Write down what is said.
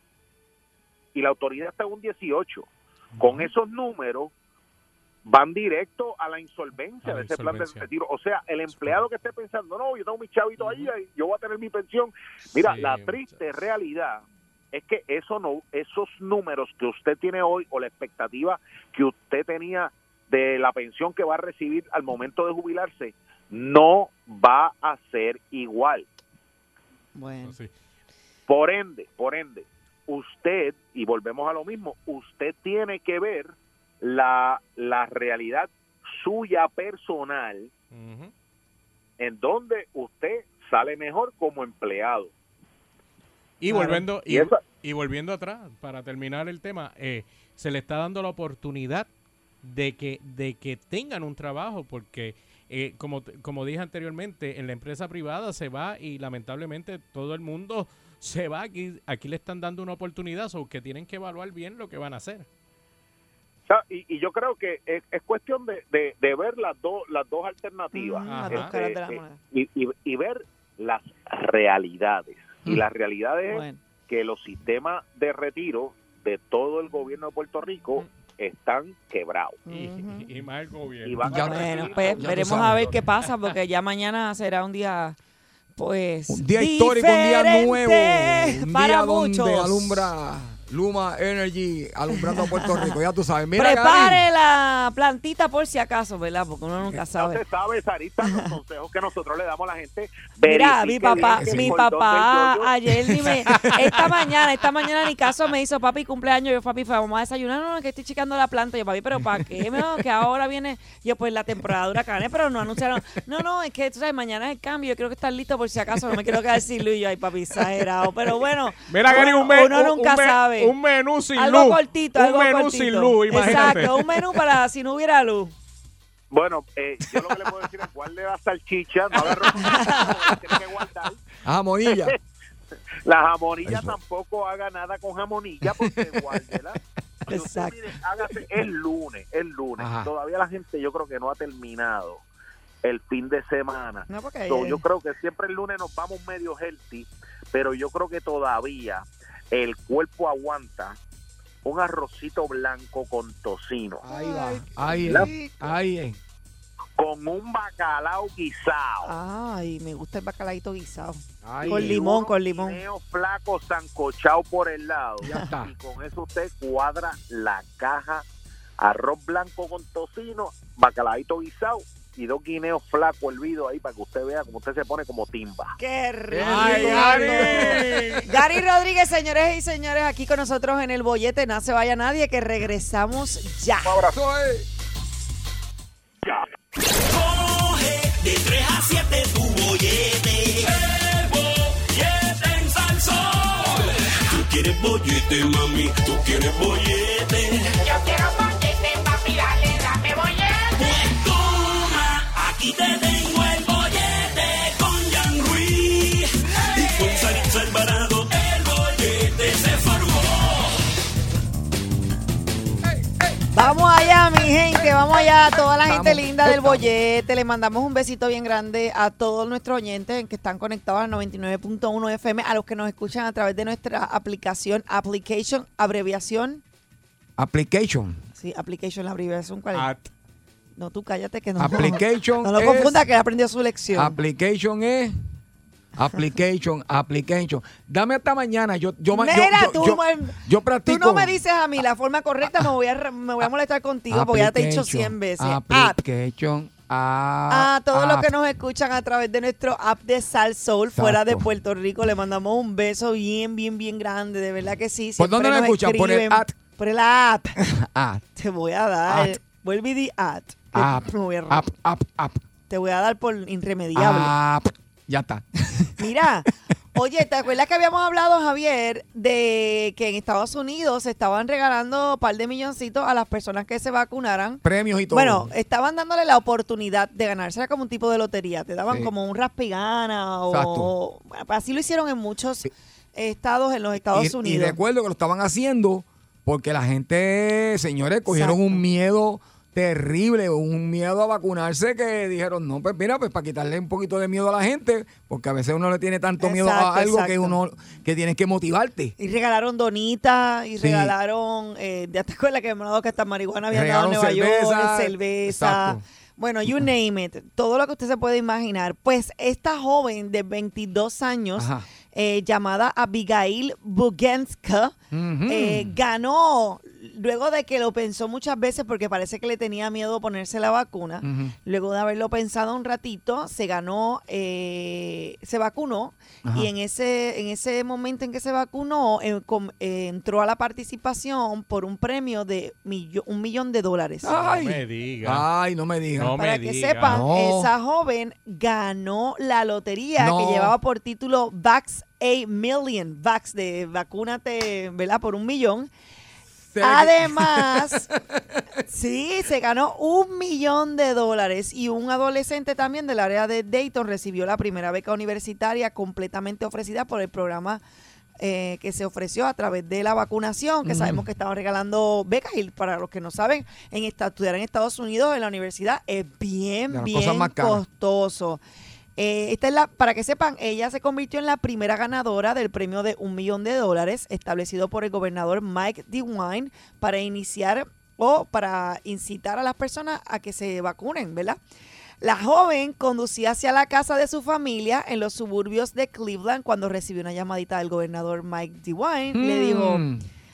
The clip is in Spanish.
Y la autoridad está en un 18. Con esos números van directo a la insolvencia A la de ese plan de retiro. O sea, el empleado que esté pensando, no, yo tengo mi chavito ahí, ahí, yo voy a tener mi pensión. Mira, Sí, la triste realidad es que eso no, esos números que usted tiene hoy o la expectativa que usted tenía de la pensión que va a recibir al momento de jubilarse no va a ser igual. Bueno. Por ende, por ende, usted, y volvemos a lo mismo, usted tiene que ver la, la realidad suya personal en donde usted sale mejor como empleado. Y Claro. volviendo y, Y esa- y volviendo atrás, para terminar el tema, eh, se le está dando la oportunidad de que, de que tengan un trabajo, porque eh, como, como dije anteriormente, en la empresa privada se va y lamentablemente todo el mundo se va. Aquí, aquí le están dando una oportunidad, o que tienen que evaluar bien lo que van a hacer. Y, y yo creo que es, es cuestión de, de- de ver las dos las dos alternativas las Este, la eh, y- y ver las realidades y las realidades es Bueno. que los sistemas de retiro de todo el gobierno de Puerto Rico están quebrados Y, y más el gobierno. Y van a Bueno, pues Ya veremos sabes. a ver qué pasa, porque ya mañana será un día, pues. Un día histórico, un día nuevo. Un para día muchos. donde alumbra Luma Energy alumbrando a Puerto Rico. Ya tú sabes. Mira, Prepare Gary. la plantita por si acaso, ¿verdad? Porque uno nunca No sabe. se sabe, Sarita, los consejos que nosotros le damos a la gente. Mira, mi papá, mi papá ayer ni me, esta mañana, esta mañana ni caso me hizo papi cumpleaños, yo papi fue, vamos a desayunar, no, no, que estoy checando la planta, yo papi, pero ¿para qué? No, que ahora viene, yo pues la temporada de huracanes, pero no anunciaron, no, no, es que tú sabes, mañana es el cambio, yo creo que estar listo por si acaso, no me quiero quedar sin luz, y yo, ay papi, exagerado, pero bueno, Mira, un, me- uno un- nunca un sabe. Un menú sin algo luz. cortito, Un algo menú cortito. sin luz, imagínate. Exacto, un menú para si no hubiera luz. Bueno, eh, yo lo que le puedo decir es guarde la salchicha, no agarre tiene que guardar. Jamonilla. La jamonilla tampoco haga nada con jamonilla porque guárdela. Exacto. mire, hágase el lunes, el lunes. Ajá. Todavía la gente yo creo que no ha terminado el fin de semana. No, porque So, yo creo que siempre el lunes nos vamos medio healthy, pero yo creo que todavía el cuerpo aguanta un arrocito blanco con tocino. Ahí va. Ahí. Ahí es. Con un bacalao guisado. Ay, me gusta el bacalaito guisado. Ay, con limón, con limón. guineos flacos sancochado por el lado. Ya está. Y con eso usted cuadra la caja arroz blanco con tocino, bacalaito guisado y dos guineos flacos hervidos ahí para que usted vea cómo usted se pone como timba. ¡Qué rico! Ay, Gary. Gary Rodríguez, señores y señores, aquí con nosotros en el bollete. No se vaya nadie, que regresamos ya. Coge de 3 a 7 tu bollete. El bollete en Salsón. Tú quieres bollete, mami, tú quieres bollete. Yo quiero bollete, aquí te tengo el bollete con Jan Ruiz. Y con Saritza Alvarado, el bollete se formó. Vamos allá, mi gente, vamos allá a toda la gente linda del bollete. Le mandamos un besito bien grande a todos nuestros oyentes que están conectados al 99.1 FM, a los que nos escuchan a través de nuestra aplicación, application, abreviación. Application. Sí, application, la abreviación, ¿cuál es? At. No, tú cállate que no. Application No lo es- confunda que aprendió su lección. Application es application, application. Dame hasta mañana. Yo, yo, Mira, yo, tú, yo- yo Tú practico. no me dices a mí la forma correcta, me voy a, me voy a molestar contigo porque ya te he dicho 100 veces. App. Application. A todos los app. que nos escuchan a través de nuestro app de Sal Soul fuera de. Puerto Rico, le mandamos un beso bien, bien, bien grande. De verdad que sí. ¿Por dónde nos escuchan? ¿Por el escriben. app? Por el app. Ah, Te voy a dar. At. Vuelve y di at. App, app, app, Te voy a dar por irremediable. Ya está. Mira, oye, ¿te acuerdas que habíamos hablado, Javier, de que en Estados Unidos se estaban regalando un par de milloncitos a las personas que se vacunaran? Premios y todo. Bueno, estaban dándole la oportunidad de ganarse, era como un tipo de lotería, te daban Sí. como un raspigana o... Bueno, pues así lo hicieron en muchos estados en los Estados y, y Unidos. recuerdo que lo estaban haciendo porque la gente, señores, cogieron Exacto. un miedo terrible, un miedo a vacunarse que dijeron, no, pues mira, pues para quitarle un poquito de miedo a la gente, porque a veces uno le tiene tanto miedo a algo que uno, que tienes que motivarte. Y regalaron donitas, y Sí. regalaron, eh, ya te acuerdas que hemos hablado que hasta marihuana habían dado en Nueva Regalaron York, cerveza, cerveza. exacto. Bueno, you name it, todo lo que usted se puede imaginar. Pues esta joven de 22 años, eh, llamada Abigail Bugenska, eh, ganó luego de que lo pensó muchas veces porque parece que le tenía miedo ponerse la vacuna. Luego de haberlo pensado un ratito, se ganó, eh, se vacunó Ajá. y en ese en ese momento en que se vacunó eh, com- eh, entró a la participación por un premio de millo- un millón de dólares. Ay, No me diga. ay, no me digas. No Para me que diga. sepan, No. esa joven ganó la lotería No. que llevaba por título Vax a Million, Vax de vacúnate, ¿verdad? Por un millón. Además, sí, se ganó un millón de dólares y un adolescente también del área de Dayton recibió la primera beca universitaria completamente ofrecida por el programa eh, que se ofreció a través de la vacunación, que sabemos que estaban regalando becas y para los que no saben, en esta, estudiar en Estados Unidos en la universidad es bien, bien caras. Eh, esta es la, para que sepan, ella se convirtió en la primera ganadora del premio de un millón de dólares establecido por el gobernador Mike DeWine para iniciar o para incitar a las personas a que se vacunen, ¿verdad? La joven conducía hacia la casa de su familia en los suburbios de Cleveland cuando recibió una llamadita del gobernador Mike DeWine. Le dijo, Mm.